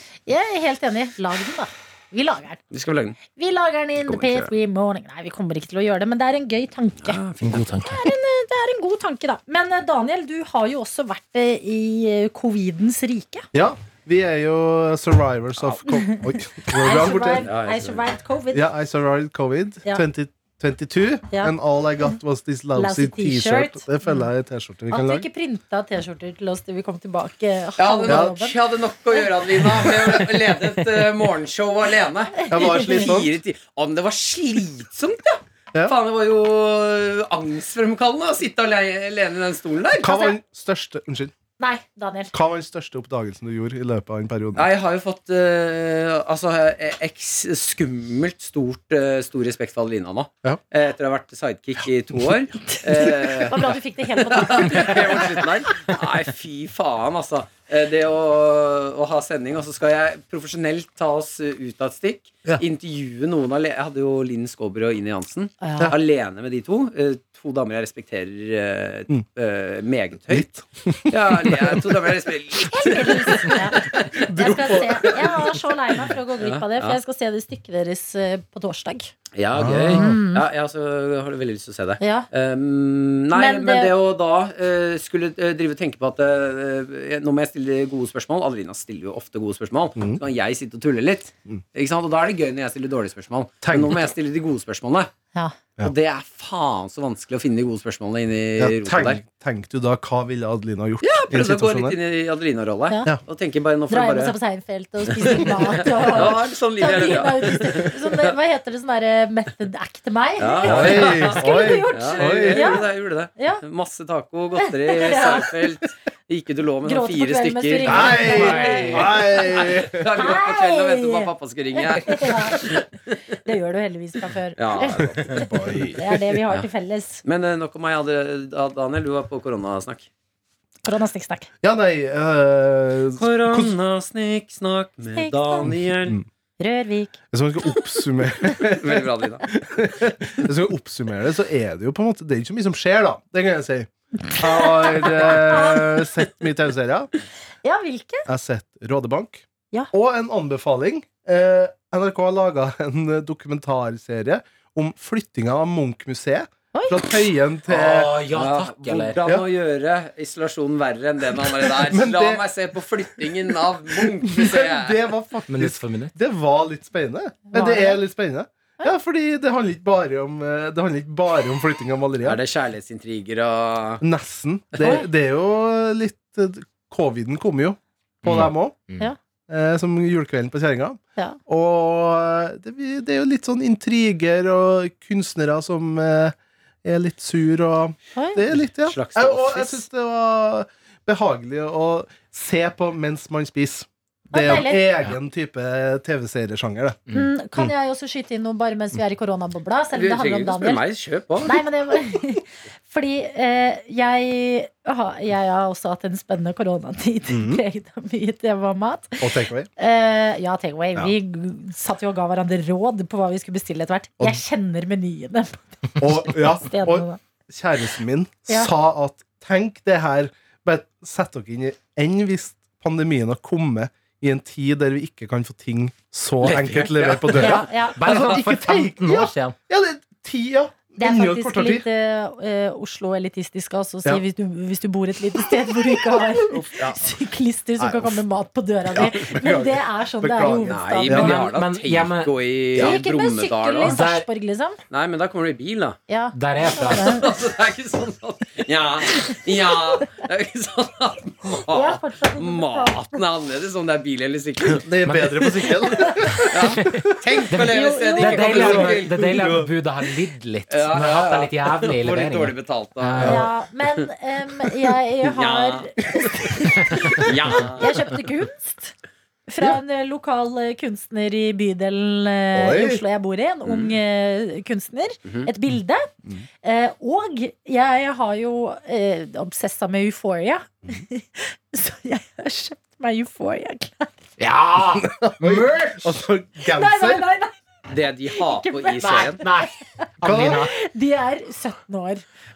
Jeg er helt enig. Lag den, da. Vi lager den. Vi skal lage den. Vi lager den in the Kommer ikke P3 morning. Nei, vi kommer ikke til å gjøre det, men det er en gøy tanke. En god tanke. Det er en god tanke, da. Men eh, Daniel, du har jo også vært eh, i eh, covidens rike. Ja, vi er jo survivors of co- Oi, I går vi an borti her? survived, I survived covid. Ja, I survived covid Ja. 2022 Ja. And all I got was this lousy Lousy t-shirt. t-shirt Det føler jeg er t-skjorte vi kan At du lage ikke printa T-skjorter til oss til vi kom tilbake. Jeg hadde, Ja. nok, jeg hadde nok å gjøre, Adelina, med å lede et eh, morgenshow alene. Jeg var slitsom Fire ti- Å, men det var slitsomt, ja! Ja. Faen, det var jo eh, angstfremkallende å sitte ale- alene i den stolen der. Hva var den største, unnskyld, Nei, Daniel. hva var den største oppdagelsen du gjorde i løpet av den perioden? Ja, jeg har jo fått eh, altså, eh, eks- skummelt stort, eh, stor respekt for Adelina nå. Ja. Eh, etter å ha vært sidekick i to år. Eh, Hva bra du fikk det helt på toppen. det var slutten her. Nei, fy faen, altså. Eh, Det å, å ha sending, og så skal jeg profesjonelt ta oss eh, ut av et stikk. Ja. Intervjue noen ale- Jeg hadde jo Linn Skåber og Ine Jansen. Ja. Alene med de to. Eh, To damer jeg respekterer eh, Mm. eh, meget høyt. Litt Ja, jeg- to damer jeg respekterer litt. Jeg, skal se. jeg var så lei meg for å gå glipp av det, for jeg skal se det stykket deres eh, på torsdag. Ja, gøy. Ja, jeg også har veldig lyst til å se det. Ja. Um, nei, men Men det, det- å da eh, skulle eh, drive og tenke på at eh, eh, Nå må jeg stille gode spørsmål. Adelina stiller jo ofte gode spørsmål. Mm. Så kan jeg sitte og tulle litt. Ikke sant? Og da er det gøy når jeg stiller dårlige spørsmål. Tenk- Men nå må jeg stille de gode spørsmålene. Ja. Ja. Og det er faen så vanskelig å finne de gode spørsmålene inni ja, rotet der. tenk, Tenkte du da, hva ville Adelina gjort i en Prøvde å gå situasjon litt der? inn i Adelina-rolle. Ja. Og tenke bare nå får Dra jeg hjem og se bare på Seinfeld og spise mat og Ja, det er sånn liv Ta jeg tiden lever. ja. ut i sted. Sånn, eh, Hva heter det sånn derre method act til meg? Ja, Oi, Skulle du oi gjort? Ja, jeg Ja. gjorde det. Jeg gjorde det. Ja. Masse taco, godteri, Ja. Seinfeld. Gikk ut og lå med sånn Gråte på fire kvelden mens du stykker. ringer. Nei, nei Da lå jeg på kvelden og ventet på at pappa skulle ringe. Ja. Det gjør du heldigvis fra før. Ja. Det er det vi har til felles. Men eh, nok om meg. Adre- Da- Daniel, du var på koronasnakk. Koronasnikksnakk. Ja, nei eh, Koronasnikksnakk Snikksnakk. Daniel. Mm. Rørvik. Hvis man skal oppsummere Veldig bra, Lina. Hvis jeg skal oppsummere det, så er det jo på en måte Det er ikke så mye som skjer, da. Det kan jeg si. Jeg har eh, sett mye TV-serier. Ja, hvilke? Jeg har sett Rådebank. Ja. Og en anbefaling. Eh, NRK har laga en eh, dokumentarserie om flyttinga av Munch-museet Oi. fra Tøyen til ja takk, eller? Hvordan Ja. å gjøre isolasjonen verre enn den han er der. Men La det- meg se på flyttingen av Det Munch-museet. var Minutt faktisk for minutt. Det var litt spennende. Eh, Det er litt spennende. Ja, fordi det handler ikke bare om eh, Det handler ikke bare om flytting av Er malerier. det kjærlighetsintriger og Nesten. Det, det er jo litt eh, Coviden kommer jo på Mm. dem òg. Ja. Eh, som julekvelden på kjerringa. Ja. Og det, det er jo litt sånn intriger og kunstnere som eh, er litt sur og Oi. Det er litt, ja. Slags Jeg, og jeg office. syns det var behagelig å se på mens man spiser. Å, Det er jo deilig. egen type TV-seriesjanger, det. Mm, kan jeg også skyte inn noe bare mens vi er i koronabobla? Selv Du om det handler trenger ikke å om spørre Daniel. meg. Kjør på. Nei, men det var Fordi eh, jeg, har- jeg har også hatt en spennende koronatid preget av mye temamat. Og takeaway. Eh, ja, takeaway. Ja. Vi g- satt jo og ga hverandre råd på hva vi skulle bestille etter hvert. Og- Jeg kjenner menyene. på Og, ja, og stedene. kjæresten min Ja. sa at tenk det her Bare sett dere inn i Enn hvis pandemien har kommet i en tid der vi ikke kan få ting så enkelt levert på døra. Ja, ja. Bare Altså, for ikke 15 tenk- år siden. Ja, det er ti, ja. Det er Enda et faktisk kvarter litt eh, til. eh, Oslo-elitistisk også, å si Ja. hvis, du, hvis du bor et lite sted hvor du ikke har ja. syklister som Nei, kan uff. komme med mat på døra Ja, di. Men det er sånn det er i Beklager. Nei, men Ja, hovedstaden. jeg har da men- ja, men- takeaway Ja, i ikke med Brumunddal sykkel i og Sarpsborg, liksom. Nei, men da kommer det bil, da. Ja. Der er jeg fra. Altså, det er ikke sånn at Ja, ja Det er ikke sånn at Jeg har mat, fortsatt ikke betalt. maten er annerledes om det er bil eller sykkel. Det er bedre på sykkel. Tenk å leve et sted Jo, de Det er jo. ikke kommer deilig at- sykkel. det er deilig at budet har lidd litt. Ja, Når jeg har hatt det litt jævlig i Får litt dårlig leveringen. betalt, Ja. da. Ja, men em, jeg har Ja. Jeg kjøpte kunst fra en eh, lokal eh, kunstner i bydelen eh, i Oi. Oslo jeg bor i. En ung eh, kunstner. Mhm. Et bilde. Eh, og jeg har jo eh, obsessa med Euphoria. Så jeg har kjøpt meg Euphoria-klær. Ja! Merch! Altså, Nei, nei, genser? nei, nei! Det de har på i Nei, serien. nei. Adelina. De er 17 år.